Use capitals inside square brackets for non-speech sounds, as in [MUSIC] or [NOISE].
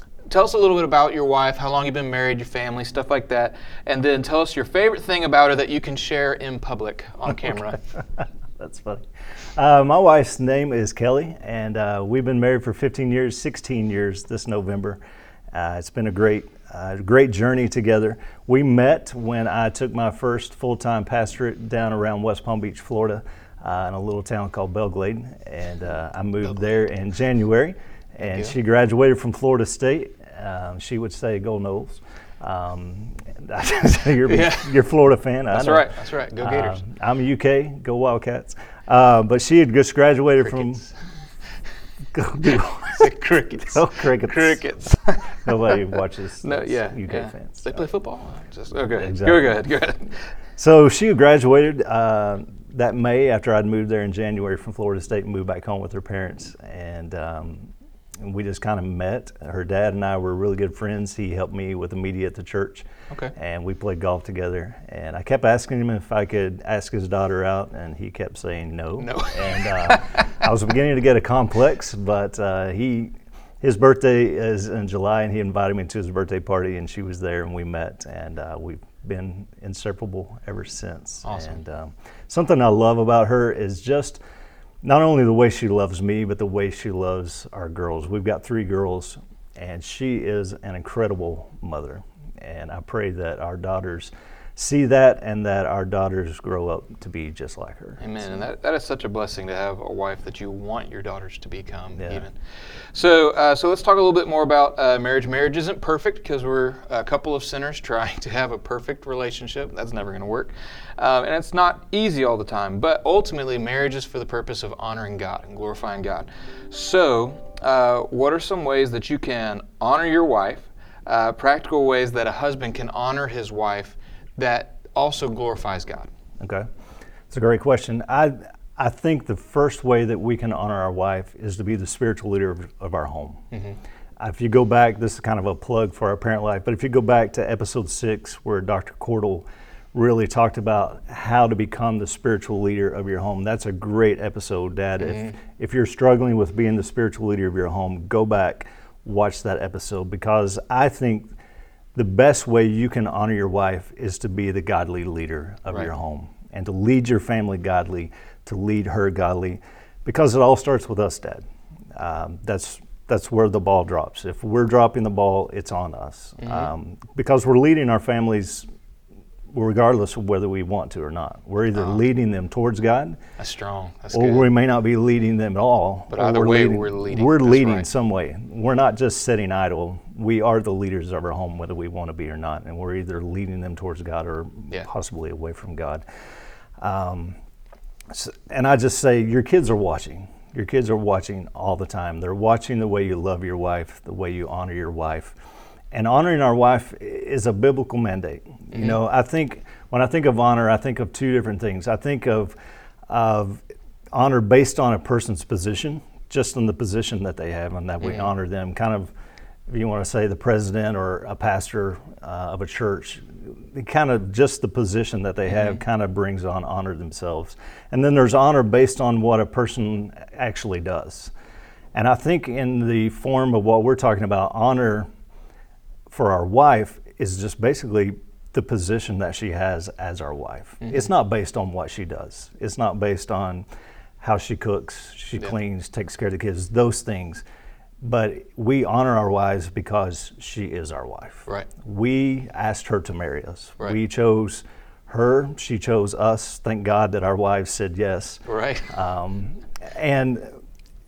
tell us a little bit about your wife, how long you've been married, your family, stuff like that, and then tell us your favorite thing about her that you can share in public on [LAUGHS] camera. [LAUGHS] That's funny. Uh, my wife's name is Kelly, and uh, we've been married for 15 years, 16 years this November. Uh, it's been a great, uh, great journey together. We met when I took my first full-time pastorate down around West Palm Beach, Florida, uh, in a little town called Belle Glade, and uh, I moved there in January. And she graduated from Florida State. Um, she would say Go Noles. Um, [LAUGHS] you're, Yeah. you're a Florida fan. I That's right. That's right. Go Gators. Um, I'm UK. Go Wildcats. Uh, but she had just graduated Crickets. from. [LAUGHS] Go, go, [LAUGHS] crickets. oh, crickets. Crickets. [LAUGHS] Nobody watches. no, yeah. UK yeah. fans. They play football. Just okay. Exactly. Go ahead. Go ahead. So she graduated uh, that May after I'd moved there in January from Florida State and moved back home with her parents. And, um, and we just kind of met. Her dad and I were really good friends. He helped me with the media at the church. Okay. And we played golf together. And I kept asking him if I could ask his daughter out, and he kept saying no. No. [LAUGHS] And uh, I was beginning to get a complex, but uh, he. His birthday is in July, and he invited me to his birthday party, and she was there, and we met, and uh, we've been inseparable ever since. Awesome. And um, something I love about her is just not only the way she loves me, but the way she loves our girls. We've got three girls, and she is an incredible mother. And I pray that our daughters see that and that our daughters grow up to be just like her. Amen. And that, that is such a blessing to have a wife that you want your daughters to become, Yeah. even. So, uh, so let's talk a little bit more about uh, marriage. Marriage isn't perfect because we're a couple of sinners [LAUGHS] trying to have a perfect relationship. That's never going to work. Um, and it's not easy all the time. But ultimately, marriage is for the purpose of honoring God and glorifying God. So, uh, what are some ways that you can honor your wife? Uh, practical ways that a husband can honor his wife that also glorifies God. Okay, it's a great question. I I think the first way that we can honor our wife is to be the spiritual leader of, of our home. Uh, If you go back, this is kind of a plug for our parent life, but if you go back to episode six, where Dr. Cordell really talked about how to become the spiritual leader of your home, that's a great episode, Dad. If if you're struggling with being the spiritual leader of your home, go back, watch that episode because I think the best way you can honor your wife is to be the godly leader of Right. your home and to lead your family godly, to lead her godly, because it all starts with us, Dad. Um, that's that's where the ball drops. If we're dropping the ball, it's on us um, because we're leading our families, regardless of whether we want to or not. We're either leading them towards God, That's strong. That's or good. we may not be leading them at all. But either we're way, leading, we're leading. We're That's leading right. some way. We're not just sitting idle. We are the leaders of our home, whether we want to be or not, and we're either leading them towards God or Yeah. possibly away from God. Um, s- and I just say, your kids are watching. Your kids are watching all the time. They're watching the way you love your wife, the way you honor your wife. And honoring our wife is a biblical mandate. You know, I think when I think of honor, I think of two different things. I think of of honor based on a person's position, just on the position that they have, and that we honor them. Kind of, if you want to say, the president or a pastor uh, of a church, kind of just the position that they have kind of brings on honor themselves. And then there's honor based on what a person actually does. And I think in the form of what we're talking about, honor for our wife is just basically the position that she has as our wife. It's not based on what she does. It's not based on how she cooks, she cleans, takes care of the kids, those things. But we honor our wives because she is our wife. Right. We asked her to marry us. Right. We chose her, she chose us. Thank God that our wives said yes. Right. [LAUGHS] Um, and